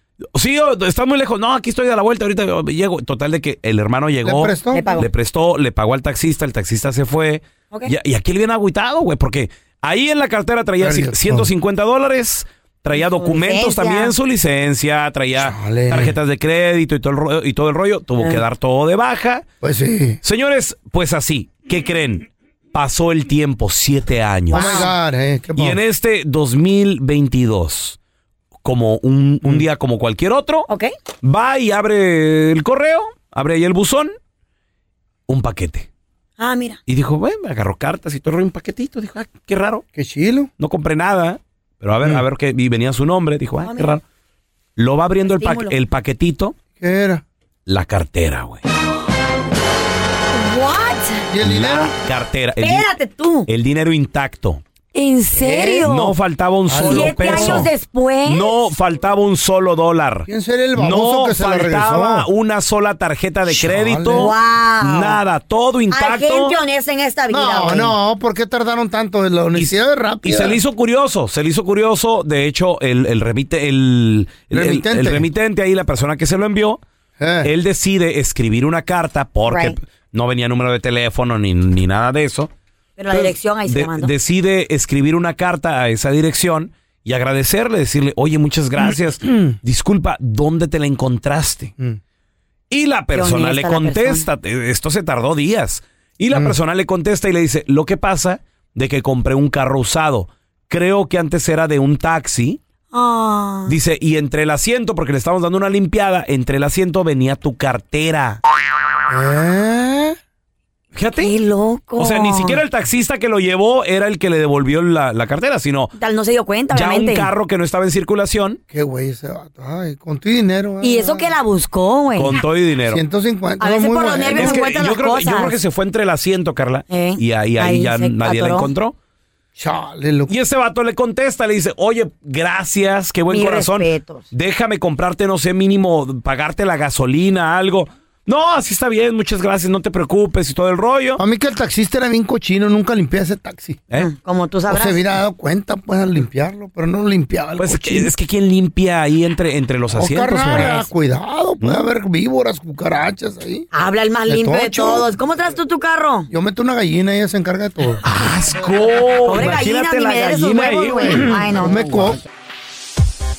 Sí, o- está muy lejos. No, aquí estoy de la vuelta, ahorita llego. Total de que el hermano llegó. ¿Le prestó? Le Le pagó. pagó, le, pagó al taxista, el taxista se fue. Ok. Y, y aquí le viene agüitado, güey, porque ahí en la cartera traía Perdió ci- todo. 150 dólares, traía documentos licencia. también, su licencia, traía Chale. tarjetas de crédito y todo el rollo. Y todo el rollo. Tuvo Eh. que dar todo de baja. Pues sí. Señores, pues así, ¿qué creen? Pasó el tiempo, siete años. Oh my God, eh, qué Y en este 2022, como un, Mm. un día como cualquier otro, va y abre el correo, abre ahí el buzón, un paquete. Ah, mira. Y dijo, bueno, agarró cartas y todo un paquetito. Dijo, ah, qué raro. Qué chilo. No compré nada, pero Mm. a ver, a ver qué. Y venía su nombre. Dijo, ah, qué raro. Lo va abriendo el, pa- Estímulo. el paquetito. ¿Qué era? La cartera, güey. What? ¿Y el dinero? La cartera. El, di- Espérate tú. el dinero intacto. ¿En serio? No faltaba un solo Ah, Siete peso. años después. No faltaba un solo dólar. ¿Quién sería el baboso No que se la faltaba regresó? una sola tarjeta de crédito. Wow. Nada, todo Hay intacto. gente honesta en esta vida. No, güey. no, ¿por qué tardaron tanto? La honestidad es rápida. Y se le hizo curioso, se le hizo curioso. De hecho, el, el remite, el, el- el- Remitente. Eh. el remitente ahí, la persona que se lo envió, él decide escribir una carta porque Right. no venía número de teléfono ni, ni nada de eso. Pero la dirección ahí se De- la mandó. decide escribir una carta a esa dirección y agradecerle, decirle, oye, muchas gracias. Disculpa, ¿dónde te la encontraste? Mm. Y la persona le honesta la contesta, "Te- esto se tardó días. Y la persona le contesta y le dice, lo que pasa de que compré un carro usado. Creo que antes era de un taxi. Ah. Dice, y entre el asiento, porque le estamos dando una limpiada, entre el asiento venía tu cartera. Fíjate. Qué loco. O sea, ni siquiera el taxista que lo llevó era el que le devolvió la, la cartera, sino Tal no se dio cuenta, ya un obviamente. carro que no estaba en circulación. Qué güey ese vato. Ay, con tu dinero. ah. Y eso que la buscó, güey. Con todo y dinero. 150. A no, veces muy por los bueno. nervios Es se que encuentran yo, las creo, yo cosas. creo que se fue entre el asiento, Carla. Eh, Y ahí, ahí, ahí ya se nadie la atoró. encontró. Y ese vato le contesta, le dice, oye, gracias, qué buen Mis corazón. respetos. Déjame comprarte, no sé, mínimo, pagarte la gasolina, algo. No, así está bien, muchas gracias, no te preocupes y todo el rollo. A mí que el taxista era bien cochino, nunca limpié ese taxi. ¿Eh? Como tú O sabrás. se hubiera dado cuenta, pues, al limpiarlo, pero no lo limpiaba. El Pues es que, cochino. es que quién limpia ahí entre, entre los Oh, asientos. ¿Mm? carnal, ¿verdad? cuidado, puede haber víboras, cucarachas ahí. Habla el más limpio de tocho. todos. ¿Cómo traes tú tu carro? Yo meto una gallina y ella se encarga de todo. ¡Asco! Pobre gallina, ni me des esos huevos, güey. Ay, no. me co-